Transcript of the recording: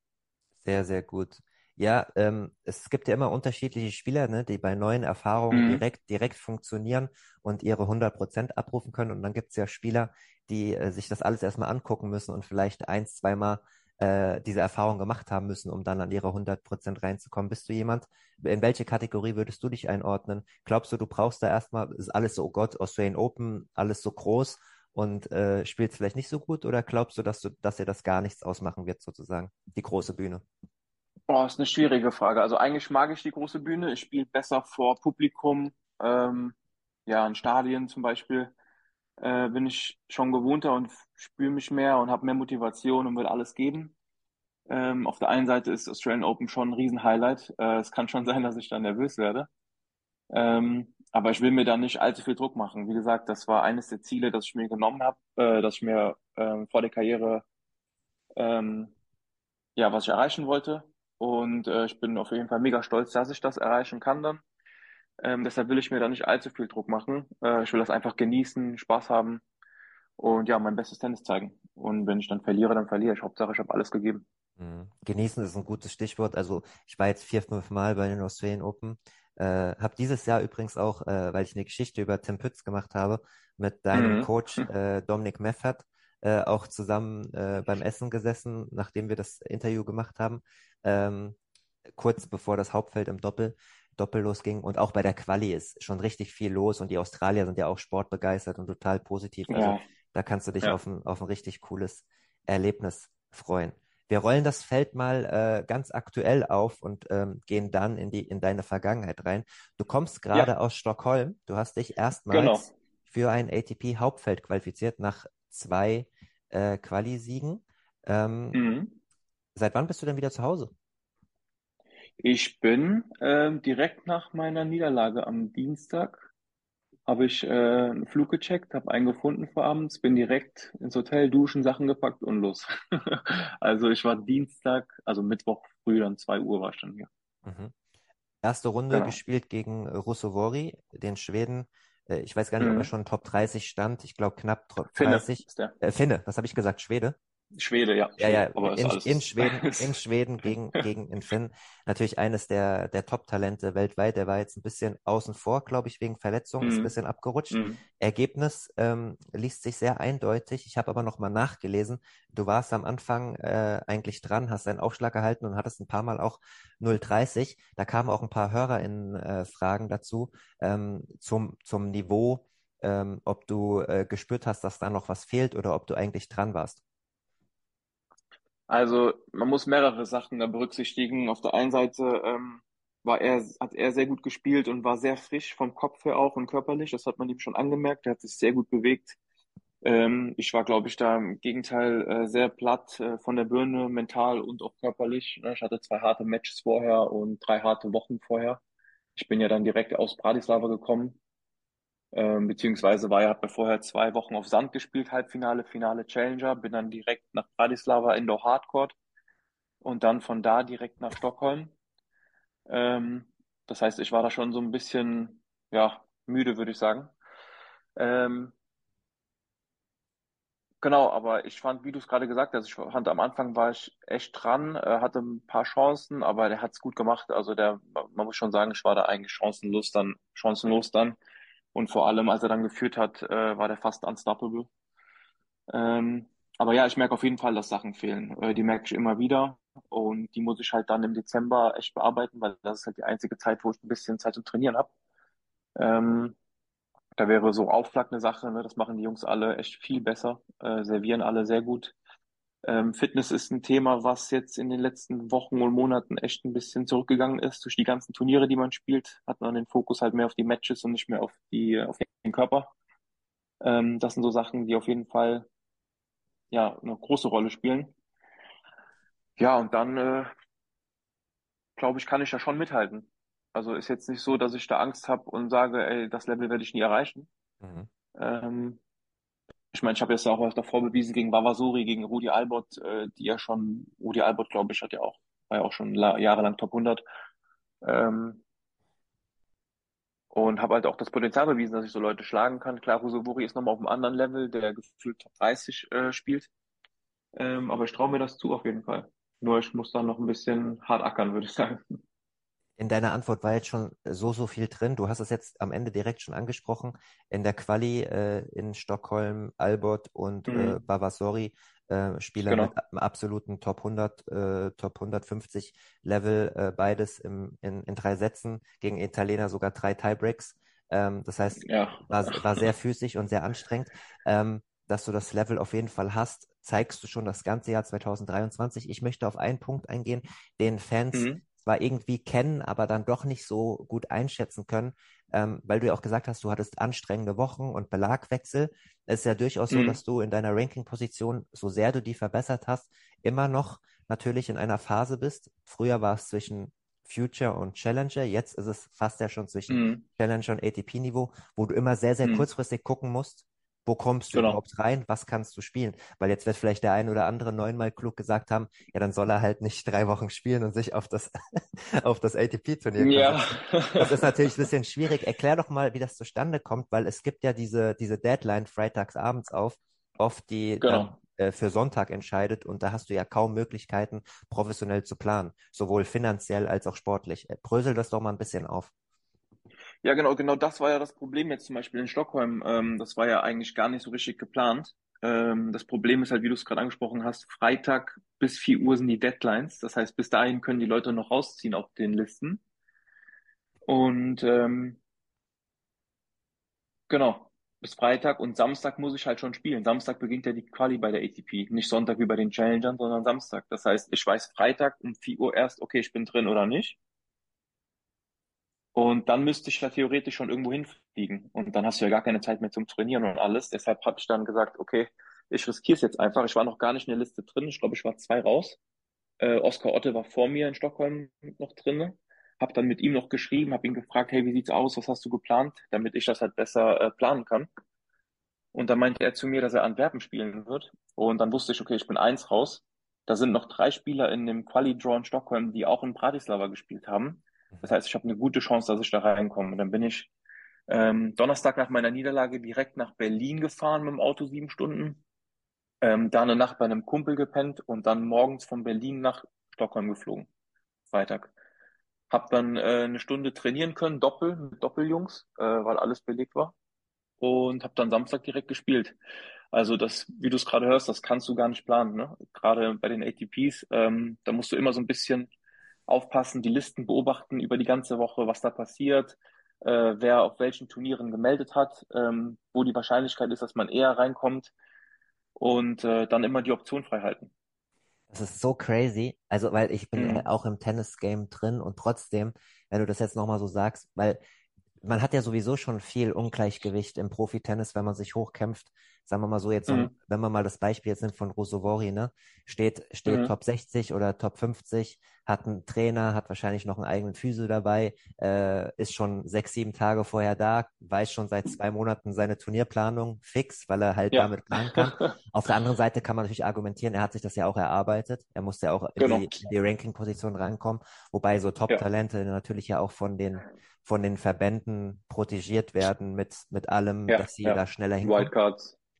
Sehr, sehr gut. Ja, ähm, es gibt ja immer unterschiedliche Spieler, ne, die bei neuen Erfahrungen Mhm. direkt, direkt funktionieren und ihre 100% abrufen können. Und dann gibt es ja Spieler, die äh, sich das alles erstmal angucken müssen und vielleicht ein, zweimal äh, diese Erfahrung gemacht haben müssen, um dann an ihre 100% reinzukommen. Bist du jemand, in welche Kategorie würdest du dich einordnen? Glaubst du, du brauchst da erstmal, ist alles so, oh Gott, Australian Open, alles so groß und äh, spielst vielleicht nicht so gut? Oder glaubst du, dass du, dass dir das gar nichts ausmachen wird, sozusagen, die große Bühne? Oh, ist eine schwierige Frage. Also eigentlich mag ich die große Bühne. Ich spiele besser vor Publikum. Ähm, ja, in Stadien zum Beispiel äh, bin ich schon gewohnter und spüre mich mehr und habe mehr Motivation und will alles geben. Ähm, auf der einen Seite ist Australian Open schon ein Riesen-Highlight. Äh, es kann schon sein, dass ich dann nervös werde. Ähm, aber ich will mir da nicht allzu viel Druck machen. Wie gesagt, das war eines der Ziele, das ich mir genommen habe, äh, dass ich mir ähm, vor der Karriere ähm, ja, was ich erreichen wollte. Und äh, ich bin auf jeden Fall mega stolz, dass ich das erreichen kann dann. Ähm, deshalb will ich mir da nicht allzu viel Druck machen. Äh, ich will das einfach genießen, Spaß haben und ja, mein bestes Tennis zeigen. Und wenn ich dann verliere, dann verliere ich. Hauptsache, ich habe alles gegeben. Mhm. Genießen ist ein gutes Stichwort. Also ich war jetzt vier, fünf Mal bei den Australian Open. Äh, habe dieses Jahr übrigens auch, äh, weil ich eine Geschichte über Tim Pütz gemacht habe, mit deinem Mhm. Coach äh, Dominik Meffert äh, auch zusammen äh, beim Essen gesessen, nachdem wir das Interview gemacht haben, ähm, kurz bevor das Hauptfeld im Doppel, Doppel losging. Und auch bei der Quali ist schon richtig viel los und die Australier sind ja auch sportbegeistert und total positiv. Also Ja, da kannst du dich ja. auf ein, auf ein richtig cooles Erlebnis freuen. Wir rollen das Feld mal äh, ganz aktuell auf und ähm, gehen dann in die in deine Vergangenheit rein. Du kommst gerade Ja, aus Stockholm. Du hast dich genau. erstmals für ein ATP-Hauptfeld qualifiziert nach zwei äh, Quali-Siegen. Ähm, Mhm. seit wann bist du denn wieder zu Hause? Ich bin ähm, direkt nach meiner Niederlage am Dienstag habe ich äh, einen Flug gecheckt, habe einen gefunden vor abends, bin direkt ins Hotel, duschen, Sachen gepackt und los. Also ich war Dienstag, also Mittwoch früh, dann 2 Uhr war ich dann hier. Mhm. Erste Runde Genau. gespielt gegen äh, Russovori, den Schweden. Äh, ich weiß gar nicht, ob er Mhm. schon Top 30 stand. Ich glaube knapp Top Finne 30. ist der. Äh, Finne, was habe ich gesagt? Schwede? Schwede, ja, Ja, ja. Aber in, in Schweden, in Schweden gegen, gegen in Finn. Natürlich eines der, der Top-Talente weltweit. Der war jetzt ein bisschen außen vor, glaube ich, wegen Verletzung, ist ein Mhm. bisschen abgerutscht. Mhm. Ergebnis ähm, liest sich sehr eindeutig. Ich habe aber nochmal nachgelesen. Du warst am Anfang äh, eigentlich dran, hast einen Aufschlag gehalten und hattest ein paar Mal auch 0,30. Da kamen auch ein paar HörerInnen äh, Fragen dazu ähm, zum, zum Niveau, ähm, ob du äh, gespürt hast, dass da noch was fehlt oder ob du eigentlich dran warst. Also man muss mehrere Sachen da berücksichtigen. Auf der einen Seite ähm, war er, hat er sehr gut gespielt und war sehr frisch vom Kopf her auch und körperlich. Das hat man ihm schon angemerkt. Er hat sich sehr gut bewegt. Ähm, ich war, glaube ich, da im Gegenteil äh, sehr platt äh, von der Birne, mental und auch körperlich. Ne? Ich hatte zwei harte Matches vorher und drei harte Wochen vorher. Ich bin ja dann direkt aus Bratislava gekommen, ähm, beziehungsweise war hab ja vorher zwei Wochen auf Sand gespielt, Halbfinale, Finale, Challenger, bin dann direkt nach Bratislava Indoor Hardcourt und dann von da direkt nach Stockholm. Ähm, das heißt, ich war da schon so ein bisschen, ja, müde, würde ich sagen. Ähm, Genau, aber ich fand, wie du es gerade gesagt hast, ich fand am Anfang war ich echt dran, äh, hatte ein paar Chancen, aber der hat es gut gemacht. Also der, man muss schon sagen, ich war da eigentlich chancenlos dann, chancenlos dann. Und vor allem, als er dann geführt hat, äh, war der fast unstoppable. Ähm, aber ja, ich merke auf jeden Fall, dass Sachen fehlen. Äh, die merke ich immer wieder. Und die muss ich halt dann im Dezember echt bearbeiten, weil das ist halt die einzige Zeit, wo ich ein bisschen Zeit zum Trainieren habe. Ähm, da wäre so Aufschlag eine Sache, ne? Das machen die Jungs alle echt viel besser, äh, servieren alle sehr gut. Ähm, Fitness ist ein Thema, was jetzt in den letzten Wochen und Monaten echt ein bisschen zurückgegangen ist. Durch die ganzen Turniere, die man spielt, hat man den Fokus halt mehr auf die Matches und nicht mehr auf die, auf den Körper. Ähm, das sind so Sachen, die auf jeden Fall ja eine große Rolle spielen. Ja, und dann äh, glaube ich, kann ich da schon mithalten. Also ist jetzt nicht so, dass ich da Angst habe und sage, ey, das Level werde ich nie erreichen. Mhm. Ähm, ich meine, ich habe jetzt auch was davor bewiesen gegen Vavasori, gegen Rudi Albert, äh, die ja schon, Rudi Albert, glaube ich, hat ja auch, war ja auch schon jahrelang Top 100. Ähm, und habe halt auch das Potenzial bewiesen, dass ich so Leute schlagen kann. Klar, Rusovuri ist nochmal auf einem anderen Level, der gefühlt Top 30 äh, spielt. Ähm, aber ich traue mir das zu auf jeden Fall. Nur ich muss dann noch ein bisschen hart ackern, würde ich sagen in deiner Antwort war jetzt schon so, so viel drin. Du hast es jetzt am Ende direkt schon angesprochen. In der Quali äh, in Stockholm, Albert und mhm. äh, Bavasori, äh, Spieler genau. mit einem absoluten Top 100, äh, Top 150 Level, äh, beides im, in, in drei Sätzen, gegen Italiener sogar drei Tiebreaks. Ähm, das heißt, ja. war, war sehr physisch und sehr anstrengend. Ähm, dass du das Level auf jeden Fall hast, zeigst du schon das ganze Jahr 2023. Ich möchte auf einen Punkt eingehen, den Fans mhm zwar irgendwie kennen, aber dann doch nicht so gut einschätzen können, ähm, weil du ja auch gesagt hast, du hattest anstrengende Wochen und Belagwechsel. Es ist ja durchaus mhm. so, dass du in deiner Ranking-Position, so sehr du die verbessert hast, immer noch natürlich in einer Phase bist. Früher war es zwischen Future und Challenger, jetzt ist es fast ja schon zwischen mhm. Challenger und ATP-Niveau, wo du immer sehr, sehr mhm. kurzfristig gucken musst, wo kommst du genau. überhaupt rein? Was kannst du spielen? Weil jetzt wird vielleicht der ein oder andere neunmal klug gesagt haben, ja, dann soll er halt nicht drei Wochen spielen und sich auf das, auf das ATP-Turnier Ja. Das ist natürlich ein bisschen schwierig. Erklär doch mal, wie das zustande kommt, weil es gibt ja diese, diese Deadline freitags abends auf, oft die genau. dann äh, für Sonntag entscheidet und da hast du ja kaum Möglichkeiten, professionell zu planen, sowohl finanziell als auch sportlich. Äh, brösel das doch mal ein bisschen auf. Ja, genau, genau das war ja das Problem jetzt zum Beispiel in Stockholm. Ähm, das war ja eigentlich gar nicht so richtig geplant. Ähm, das Problem ist halt, wie du es gerade angesprochen hast, Freitag bis 4 Uhr sind die Deadlines. Das heißt, bis dahin können die Leute noch rausziehen auf den Listen. Und ähm, genau, bis Freitag und Samstag muss ich halt schon spielen. Samstag beginnt ja die Quali bei der ATP. Nicht Sonntag wie bei den Challengern, sondern Samstag. Das heißt, ich weiß Freitag um 4 Uhr erst, okay, ich bin drin oder nicht. Und dann müsste ich ja theoretisch schon irgendwo hinfliegen. Und dann hast du ja gar keine Zeit mehr zum Trainieren und alles. Deshalb habe ich dann gesagt, okay, ich riskiere es jetzt einfach. Ich war noch gar nicht in der Liste drin. Ich glaube, ich war zwei raus. Äh, Oskar Otte war vor mir in Stockholm noch drin. Hab dann mit ihm noch geschrieben, habe ihn gefragt, hey, wie sieht's aus? Was hast du geplant? Damit ich das halt besser äh, planen kann. Und dann meinte er zu mir, dass er Antwerpen spielen wird. Und dann wusste ich, okay, ich bin eins raus. Da sind noch drei Spieler in dem Quali-Draw in Stockholm, die auch in Bratislava gespielt haben. Das heißt, ich habe eine gute Chance, dass ich da reinkomme. Und dann bin ich ähm, Donnerstag nach meiner Niederlage direkt nach Berlin gefahren mit dem Auto sieben Stunden. Ähm, da eine Nacht bei einem Kumpel gepennt und dann morgens von Berlin nach Stockholm geflogen. Freitag. Hab dann äh, eine Stunde trainieren können, Doppel, mit Doppeljungs, äh, weil alles belegt war. Und habe dann Samstag direkt gespielt. Also das, wie du es gerade hörst, das kannst du gar nicht planen. Ne? Gerade bei den ATPs, ähm, da musst du immer so ein bisschen aufpassen, die Listen beobachten über die ganze Woche, was da passiert, äh, wer auf welchen Turnieren gemeldet hat, ähm, wo die Wahrscheinlichkeit ist, dass man eher reinkommt und äh, dann immer die Option frei halten. Das ist so crazy. Also, weil ich bin Mhm. auch im Tennis-Game drin und trotzdem, wenn du das jetzt nochmal so sagst, weil man hat ja sowieso schon viel Ungleichgewicht im Profitennis, wenn man sich hochkämpft. Sagen wir mal so jetzt, Mhm. wenn man mal das Beispiel jetzt nimmt von Rosovori, ne? Steht, steht Mhm. Top 60 oder Top 50, hat einen Trainer, hat wahrscheinlich noch einen eigenen Physio dabei, äh, ist schon sechs, sieben Tage vorher da, weiß schon seit zwei Monaten seine Turnierplanung fix, weil er halt Ja. damit planen kann. Auf der anderen Seite kann man natürlich argumentieren, er hat sich das ja auch erarbeitet. Er musste ja auch in Genau. die, in die Ranking-Position rankommen. Wobei so Top-Talente natürlich ja auch von den, von den Verbänden protegiert werden mit, mit allem, Ja, dass sie ja. da schneller hinkommen. Wildcards.